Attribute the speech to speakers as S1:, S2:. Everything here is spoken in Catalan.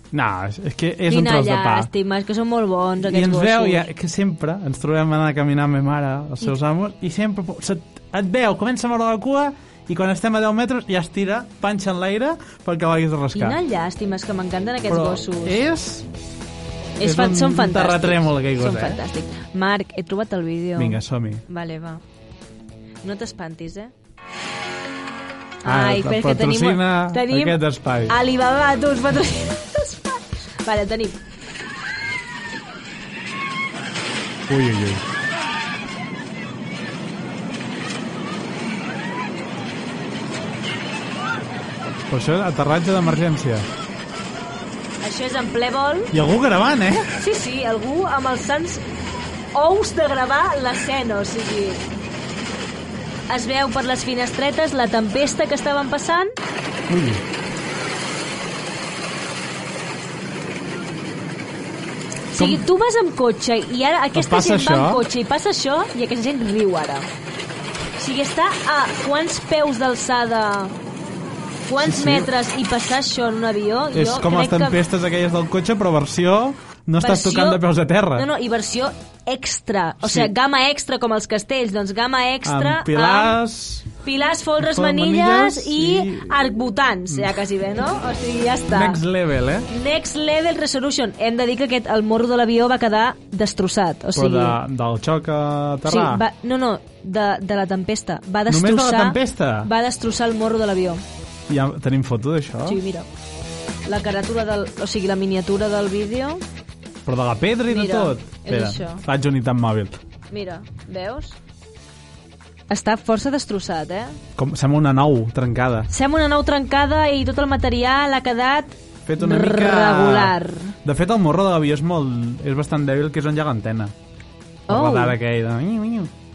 S1: No, és- és que és un tros de pa.
S2: llàstima, és que són molt bons
S1: I
S2: aquests
S1: ens
S2: gossos.
S1: veu ja, que sempre ens trobem anant a caminar amb ma mare, els seus amos, i sempre po- se't, et veu, comença a moure la cua i quan estem a 10 metres ja es tira, panxa en l'aire perquè l'haguis de rascar.
S2: Quina llàstima, és que m'encanten aquests
S1: Però
S2: gossos.
S1: és-
S2: és
S1: és
S2: fan,
S1: un
S2: són fantàstics.
S1: terratrèmol, aquell gos,
S2: Són
S1: eh?
S2: fantàstics. Marc, he trobat el vídeo.
S1: Vinga, som-hi.
S2: Vale, va. No t'espantis, eh?
S1: Ah,
S2: Ai, però és que tenim-
S1: patrocina
S2: tenim-
S1: aquest espai.
S2: Alibaba, tu, els patrocines. Vale, el tenim.
S1: Ui, ui, ui. Però això és aterratge d'emergència.
S2: Això és en ple vol.
S1: I algú gravant, eh?
S2: Sí, sí, algú amb els sants ous de gravar l'escena, o sigui... Es veu per les finestretes la tempesta que estaven passant
S1: Ui.
S2: O sigui, tu vas amb cotxe i ara aquesta
S1: passa
S2: gent va
S1: això?
S2: amb cotxe i passa això i aquesta gent riu ara. O sigui, està a quants peus d'alçada, quants
S1: Sí, sí.
S2: metres i passar això en un avió...
S1: És
S2: jo
S1: com les
S2: crec
S1: tempestes aquelles del cotxe, però versió... No
S2: que
S1: estàs
S2: versió-
S1: tocant de peus a terra.
S2: No, no, i versió extra. O
S1: Sí.
S2: sigui, gamma extra, com els castells. Doncs gamma extra...
S1: Amb pilars...
S2: Amb pilars,
S1: Folres,
S2: folres, manilles,
S1: manilles
S2: i, arcbotants, ja quasi bé, no? O sigui, ja està.
S1: Next level, eh?
S2: Next Level Resolution. Hem de dir que aquest, el morro de l'avió va quedar destrossat. O sigui,
S1: Però de, del xoc a terra.
S2: sí, va, no, no, de, de la tempesta. Va
S1: Només de la
S2: destrossar,
S1: tempesta?
S2: Va destrossar el morro de l'avió.
S1: Ja tenim foto d'això?
S2: Sí, mira. La caratura del... O sigui, la miniatura del vídeo...
S1: Però de la pedra i de
S2: Mira,
S1: tot?
S2: és
S1: Espera,
S2: això.
S1: faig un item mòbil.
S2: Mira, veus? Està força destrossat, eh?
S1: Com, sembla una nou trencada.
S2: Sembla una nau trencada i tot el material ha quedat
S1: Fet una mica...
S2: regular.
S1: De fet, el morro de l'avió és, molt, és bastant dèbil, que és on hi ha l'antena. La
S2: Oh.
S1: radar aquell de...